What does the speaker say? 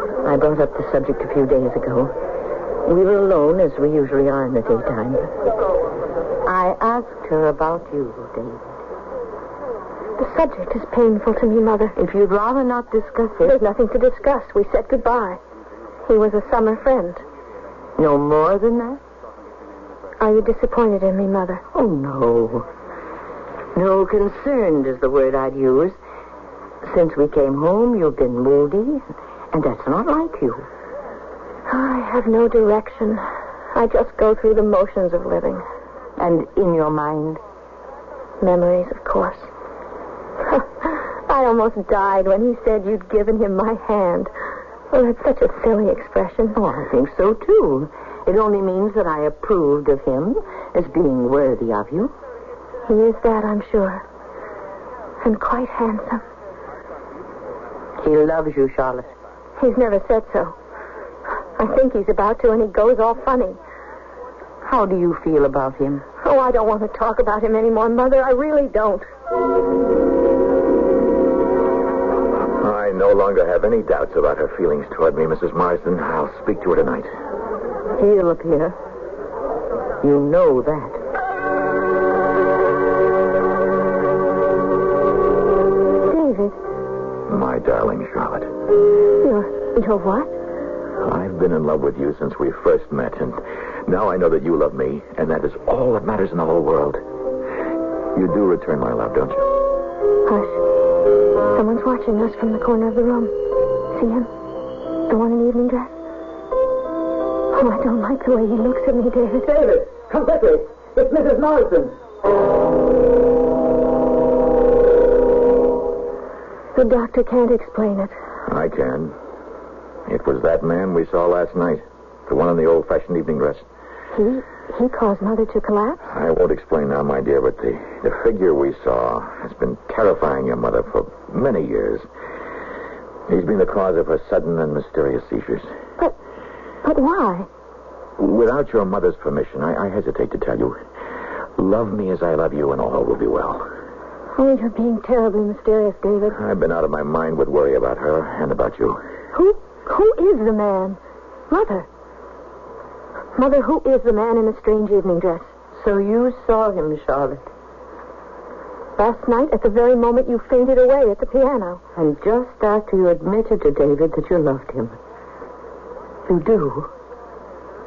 I brought up the subject a few days ago. We were alone, as we usually are in the daytime. I asked her about you, David. The subject is painful to me, Mother. If you'd rather not discuss it, There's nothing to discuss. We said goodbye. He was a summer friend. no more than that? Are you disappointed in me, Mother? Oh, no. No, concerned is the word I'd use. Since we came home, you've been moody, and that's not like you. I have no direction. I just go through the motions of living. And in your mind, Memories, of course. I almost died when he said you'd given him my hand. Oh, that's such a silly expression. oh, I think so too. It only means that I approved of him as being worthy of you. He is that, I'm sure. And quite handsome. He loves you, Charlotte. He's never said so. I think he's about to, and he goes all funny. How do you feel about him? Oh, I don't want to talk about him anymore, Mother. I really don't. I no longer have any doubts about her feelings toward me, Mrs. Marston. I'll speak to her tonight. He'll appear. You know that. David, My darling Charlotte, you're, you're what? I've been in love with you since we first met, and now I know that you love me, and that is all that matters in the whole world. You do return my love, don't you? Hush. Someone's watching us from the corner of the room. See him? The one in evening dress? Oh, I don't like the way he looks at me, David. David, come quickly. It's Mrs. Morrison. The doctor can't explain it. I can. It was that man we saw last night, the one in the old-fashioned evening dress. He he caused Mother to collapse? I won't explain now, my dear, but the, the figure we saw has been terrifying your mother for many years. He's been the cause of her sudden and mysterious seizures. But but why? Without your mother's permission, I, I hesitate to tell you. Love me as I love you, and all will be well. Oh, you're being terribly mysterious, David. I've been out of my mind with worry about her and about you. Who who is the man? Mother. Mother, who is the man in the strange evening dress? So you saw him, Charlotte. Last night, at the very moment you fainted away at the piano. And just after you admitted to David that you loved him. You do.